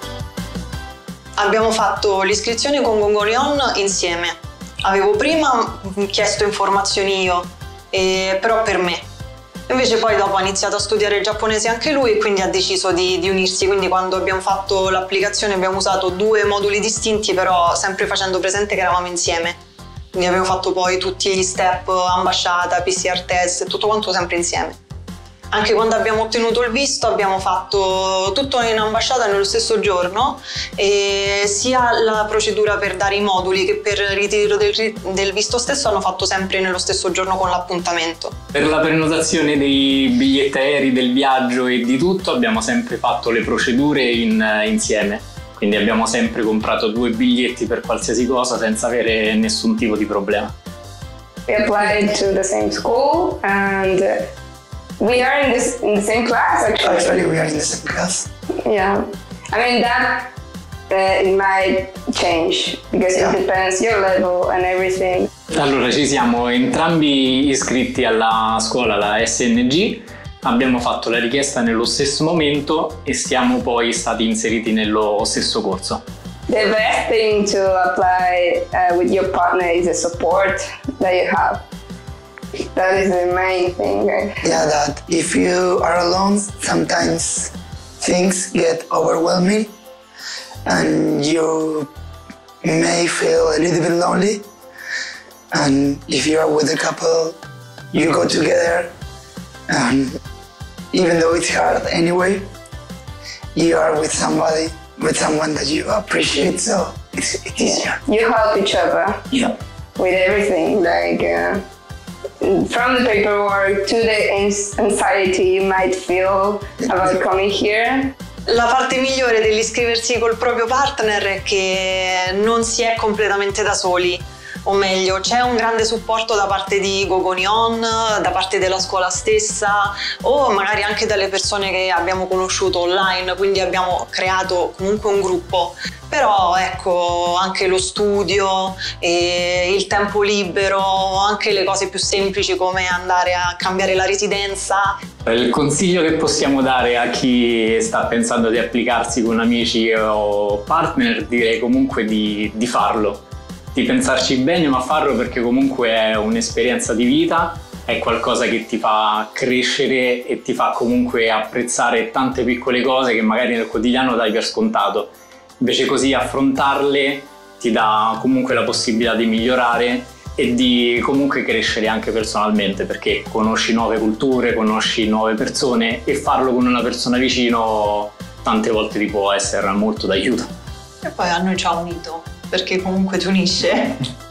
Abbiamo fatto l'iscrizione con Gongolion insieme. Avevo prima chiesto informazioni io, eh, però per me. Invece poi dopo ha iniziato a studiare il giapponese anche lui e quindi ha deciso di, di unirsi, quindi quando abbiamo fatto l'applicazione abbiamo usato due moduli distinti però sempre facendo presente che eravamo insieme. Quindi abbiamo fatto poi tutti gli step, ambasciata, PCR test, tutto quanto sempre insieme. Anche quando abbiamo ottenuto il visto abbiamo fatto tutto in ambasciata nello stesso giorno e sia la procedura per dare i moduli che per il ritiro del, del visto stesso hanno fatto sempre nello stesso giorno con l'appuntamento. Per la prenotazione dei biglietti aerei, del viaggio e di tutto abbiamo sempre fatto le procedure in, insieme. Quindi abbiamo sempre comprato due biglietti per qualsiasi cosa senza avere nessun tipo di problema. We applied to the same school and We are in this in the same class actually. Actually, we are in the same class. Yeah, I mean that uh, it might change because yeah. it depends your level and everything. Allora ci siamo entrambi iscritti alla scuola, la SNG. Abbiamo fatto la richiesta nello stesso momento e siamo poi stati inseriti nello stesso corso. The best thing to apply uh, with your partner is the support that you have. That is the main thing. Yeah, that if you are alone, sometimes things get overwhelming and you may feel a little bit lonely. And if you are with a couple, you go together. And even though it's hard anyway, you are with somebody, with someone that you appreciate, so it's, it's easier. You help each other. Yeah. With everything, like. Uh, from the paperwork to the anxiety you might feel about coming here. La parte migliore dell'iscriversi col proprio partner è che non si è completamente da soli o meglio c'è un grande supporto da parte di Gogonion, da parte della scuola stessa o magari anche dalle persone che abbiamo conosciuto online, quindi abbiamo creato comunque un gruppo. Però ecco anche lo studio, il tempo libero, anche le cose più semplici come andare a cambiare la residenza. Il consiglio che possiamo dare a chi sta pensando di applicarsi con amici o partner direi comunque di, di farlo di pensarci bene ma farlo perché comunque è un'esperienza di vita, è qualcosa che ti fa crescere e ti fa comunque apprezzare tante piccole cose che magari nel quotidiano dai per scontato. Invece così affrontarle ti dà comunque la possibilità di migliorare e di comunque crescere anche personalmente perché conosci nuove culture, conosci nuove persone e farlo con una persona vicino tante volte ti può essere molto d'aiuto. E poi a noi ci ha unito perché comunque ti unisce.